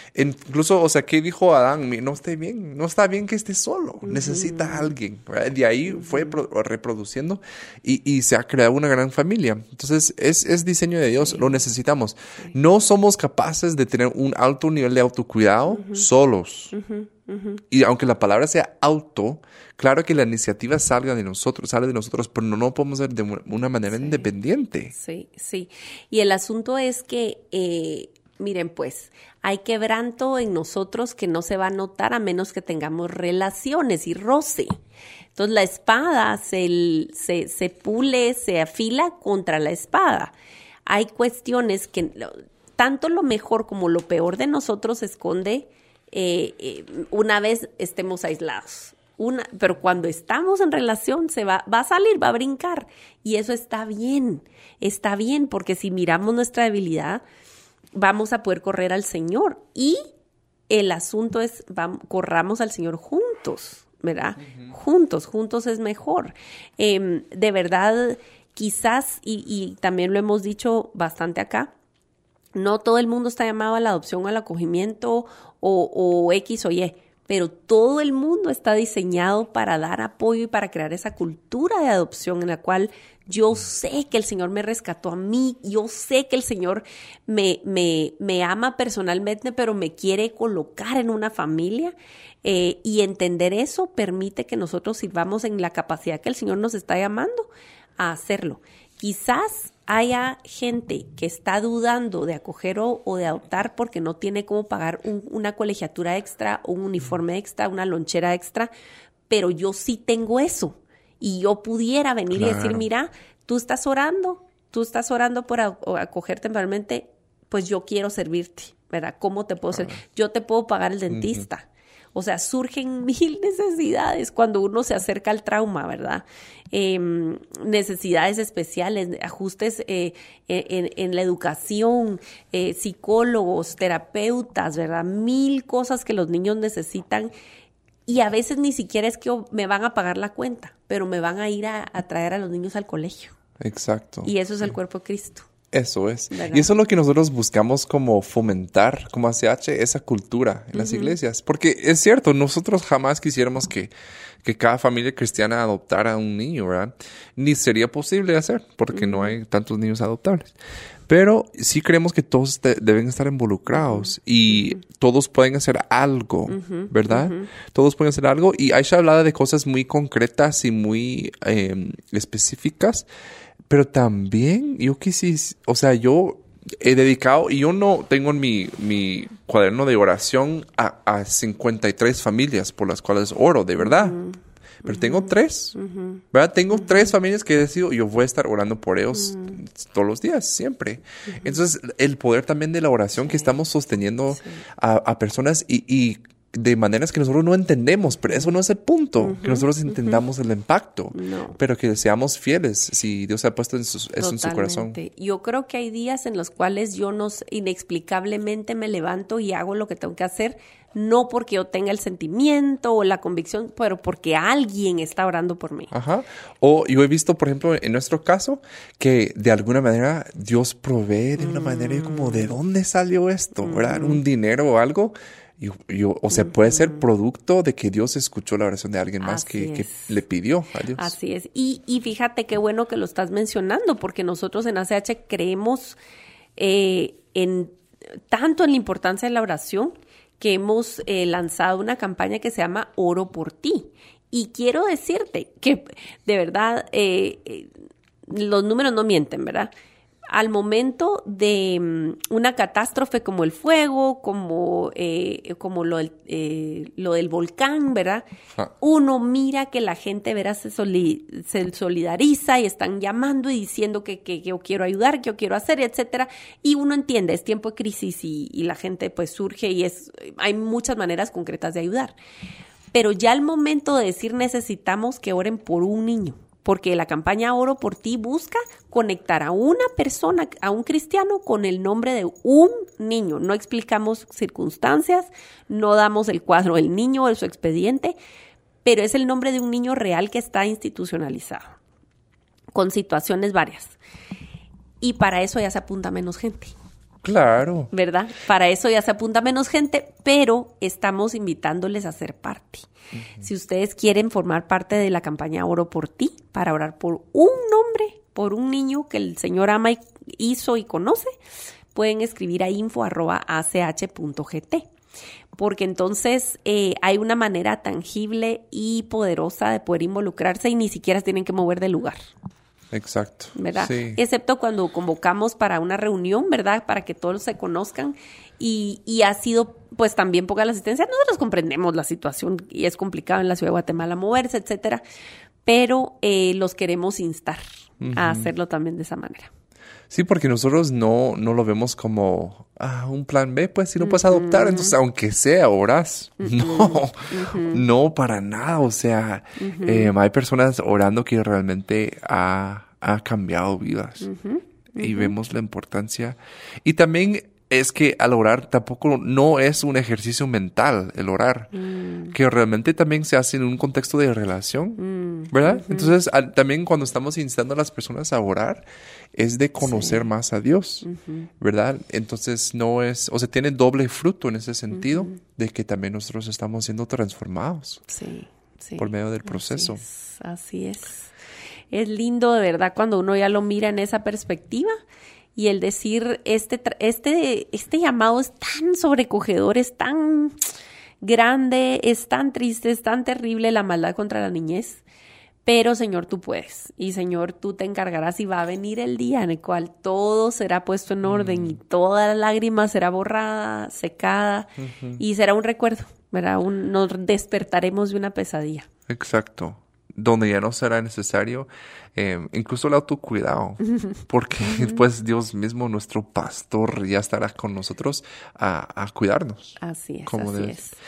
Incluso, o sea, ¿qué dijo Adán? No está bien, no está bien que esté solo, necesita a alguien. De ahí fue reproduciendo y, se ha creado una gran familia. Entonces, es, diseño de Dios, lo necesitamos. No somos capaces de tener un alto nivel de autocuidado solos. Y aunque la palabra sea auto, claro que la iniciativa salga de nosotros, sale de nosotros, pero no, no podemos ser de una manera independiente. Sí, sí. Y el asunto es que eh, miren pues, hay quebranto en nosotros que no se va a notar a menos que tengamos relaciones y roce. Entonces la espada se, se, pule, se afila contra la espada. Hay cuestiones que tanto lo mejor como lo peor de nosotros se esconde eh, eh, una vez estemos aislados. Una, pero cuando estamos en relación se va, va a salir, va a brincar. Y eso está bien, está bien, porque si miramos nuestra debilidad, vamos a poder correr al Señor. Y el asunto es, vamos, corramos al Señor juntos, ¿verdad? Juntos, juntos es mejor. Em, de verdad, quizás, y, también lo hemos dicho bastante acá, no todo el mundo está llamado a la adopción al acogimiento o, o X o Y pero todo el mundo está diseñado para dar apoyo y para crear esa cultura de adopción en la cual yo sé que el Señor me rescató a mí, yo sé que el Señor me, me, me ama personalmente, pero me quiere colocar en una familia. Eh, y entender eso permite que nosotros sirvamos en la capacidad que el Señor nos está llamando a hacerlo. Quizás haya gente que está dudando de acoger o, de adoptar porque no tiene cómo pagar una colegiatura extra, un uniforme extra, una lonchera extra, pero yo sí tengo eso y yo pudiera venir y decir, mira, tú estás orando, tú estás orando por acoger temporalmente, pues yo quiero servirte, ¿verdad? ¿Cómo te puedo servir? Yo te puedo pagar el dentista. O sea, surgen mil necesidades cuando uno se acerca al trauma, ¿verdad? Em, necesidades especiales, ajustes eh, en, la educación, eh, psicólogos, terapeutas, ¿verdad? Mil cosas que los niños necesitan y a veces ni siquiera es que me van a pagar la cuenta, pero me van a ir a, traer a los niños al colegio. Exacto. Y eso es el cuerpo de Cristo. Eso es. Y eso es lo que nosotros buscamos como fomentar, como ACH, esa cultura en las iglesias. Porque es cierto, nosotros jamás quisiéramos que, que cada familia cristiana adoptara a un niño, ¿verdad? Ni sería posible hacer, porque no hay tantos niños adoptables. Pero sí creemos que todos deben estar involucrados y todos pueden hacer algo, ¿verdad? Todos pueden hacer algo. Y Aisha hablaba de cosas muy concretas y muy em, específicas, pero también yo quisiste, o sea, yo he dedicado, y yo no tengo en mi, mi cuaderno de oración a, a 53 familias por las cuales oro, de verdad. Pero tengo tres, ¿verdad? Tengo tres familias que he decidido, yo voy a estar orando por ellos todos los días, siempre. Entonces, el poder también de la oración que estamos sosteniendo a, personas y, de maneras que nosotros no entendemos, pero eso no es el punto, que nosotros entendamos el impacto, pero que seamos fieles si Dios ha puesto eso en su corazón. Yo creo que hay días en los cuales yo no inexplicablemente me levanto y hago lo que tengo que hacer, no porque yo tenga el sentimiento o la convicción, pero porque alguien está orando por mí. Ajá. O yo he visto, por ejemplo, en nuestro caso, que de alguna manera Dios provee de una manera como, ¿de dónde salió esto? ¿Verdad? Un dinero o algo o sea, puede ser producto de que Dios escuchó la oración de alguien más que, le pidió a Dios. Así es. Y, y, fíjate qué bueno que lo estás mencionando, porque nosotros en ACH creemos eh, en tanto en la importancia de la oración que hemos eh, lanzado una campaña que se llama Oro por ti. Y quiero decirte que de verdad eh, los números no mienten, ¿verdad? Al momento de mm, una catástrofe como el fuego, como, eh, como lo, del, eh, lo del volcán, ¿verdad? Uno mira que la gente, ¿verdad? Se, solidariza y están llamando y diciendo que, que, yo quiero ayudar, que yo quiero hacer, etcétera. Y uno entiende, es tiempo de crisis y, y la gente pues surge y es, hay muchas maneras concretas de ayudar. Pero ya al momento de decir necesitamos que oren por un niño, porque la campaña Oro por ti busca conectar a una persona, a un cristiano, con el nombre de un niño. No explicamos circunstancias, no damos el cuadro del niño o su expediente, pero es el nombre de un niño real que está institucionalizado, con situaciones varias. Y para eso ya se apunta menos gente. Claro. ¿Verdad? Para eso ya se apunta menos gente, pero estamos invitándoles a ser parte. Si ustedes quieren formar parte de la campaña Oro por ti, para orar por un nombre, por un niño que el Señor ama y hizo y conoce, pueden escribir a info.ach.gt. Porque entonces eh, hay una manera tangible y poderosa de poder involucrarse y ni siquiera tienen que mover de lugar. Exacto. ¿Verdad? Excepto cuando convocamos para una reunión, ¿verdad? Para que todos se conozcan y, y ha sido pues también poca la asistencia. Nosotros comprendemos la situación y es complicado en la ciudad de Guatemala moverse, etcétera, pero eh, los queremos instar a hacerlo también de esa manera. Sí, porque nosotros no, no lo vemos como ah, un plan B, pues si no puedes adoptar, entonces aunque sea oras, no, no para nada, o sea, eh, hay personas orando que realmente ha, ha cambiado vidas. Y vemos la importancia. Y también es que al orar tampoco no es un ejercicio mental el orar, mm. que realmente también se hace en un contexto de relación, mm. ¿verdad? Entonces, también cuando estamos instando a las personas a orar, es de conocer más a Dios, ¿verdad? Entonces, no es, o sea, tiene doble fruto en ese sentido, de que también nosotros estamos siendo transformados sí, por medio del proceso. así es. Es lindo de verdad cuando uno ya lo mira en esa perspectiva y el decir, este, este, este llamado es tan sobrecogedor, es tan grande, es tan triste, es tan terrible la maldad contra la niñez. Pero Señor, tú puedes. Y Señor, tú te encargarás y va a venir el día en el cual todo será puesto en orden y mm. toda la lágrima será borrada, secada y será un recuerdo, ¿verdad? Un, nos despertaremos de una pesadilla. Exacto. Donde ya no será necesario eh, incluso el autocuidado, porque pues Dios mismo, nuestro pastor, ya estará con nosotros a, cuidarnos. Así es. Como así es.